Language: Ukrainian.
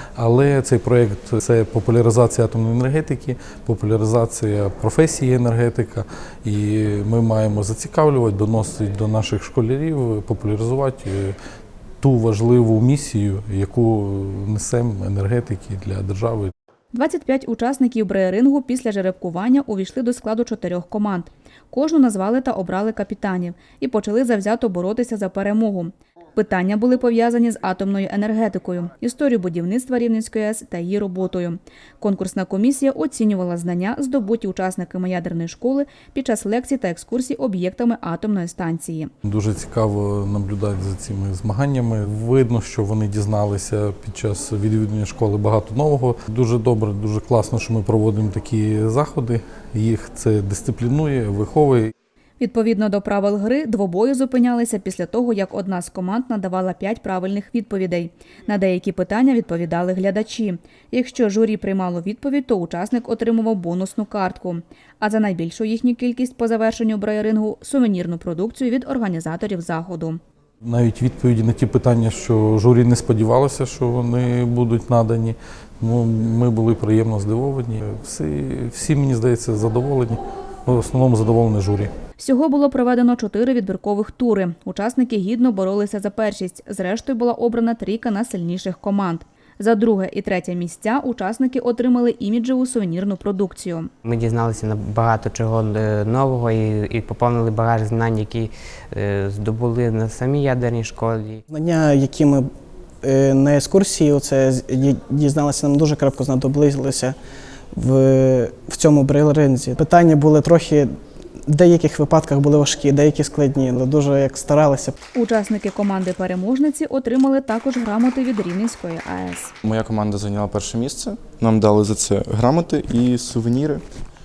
але цей проєкт це популяризація атомної енергетики, популяризація професії енергетика. І ми маємо зацікавлювати, доносити до наших школярів, популяризувати е, ту важливу місію, яку несемо енергетики для держави. 25 учасників брейрингу після жеребкування увійшли до складу чотирьох команд. Кожну назвали та обрали капітанів і почали завзято боротися за перемогу. Питання були пов'язані з атомною енергетикою, історією будівництва Рівненської АЕС та її роботою. Конкурсна комісія оцінювала знання, здобуті учасниками ядерної школи під час лекцій та екскурсій об'єктами атомної станції. Дуже цікаво наблюдати за цими змаганнями. Видно, що вони дізналися під час відвідування школи багато нового. Дуже добре, дуже класно, що ми проводимо такі заходи. Їх це дисциплінує, виховує. Відповідно до правил гри, двобої зупинялися після того, як одна з команд надавала п'ять правильних відповідей. На деякі питання відповідали глядачі. Якщо журі приймало відповідь, то учасник отримував бонусну картку. А за найбільшу їхню кількість по завершенню брейрингу сувенірну продукцію від організаторів заходу. Навіть відповіді на ті питання, що журі не сподівалося, що вони будуть надані. Ну, ми були приємно здивовані. Всі, всі мені здається, задоволені. В основному задоволене журі. Всього було проведено чотири відбіркових тури. Учасники гідно боролися за першість. Зрештою була обрана трійка найсильніших команд. За друге і третє місця учасники отримали іміджеву сувенірну продукцію. Ми дізналися на багато чого е, нового і, і поповнили багаж знань, які е, здобули на самій ядерній школі. Знання, які ми е, на екскурсії оце дізналися, нам дуже крепко знадобилися в, в цьому брейл-ринзі. Питання були трохи, в деяких випадках були важкі, деякі складні, але дуже як старалися. Учасники команди переможниці отримали також грамоти від Рівненської АЕС. Моя команда зайняла перше місце. Нам дали за це грамоти і сувеніри.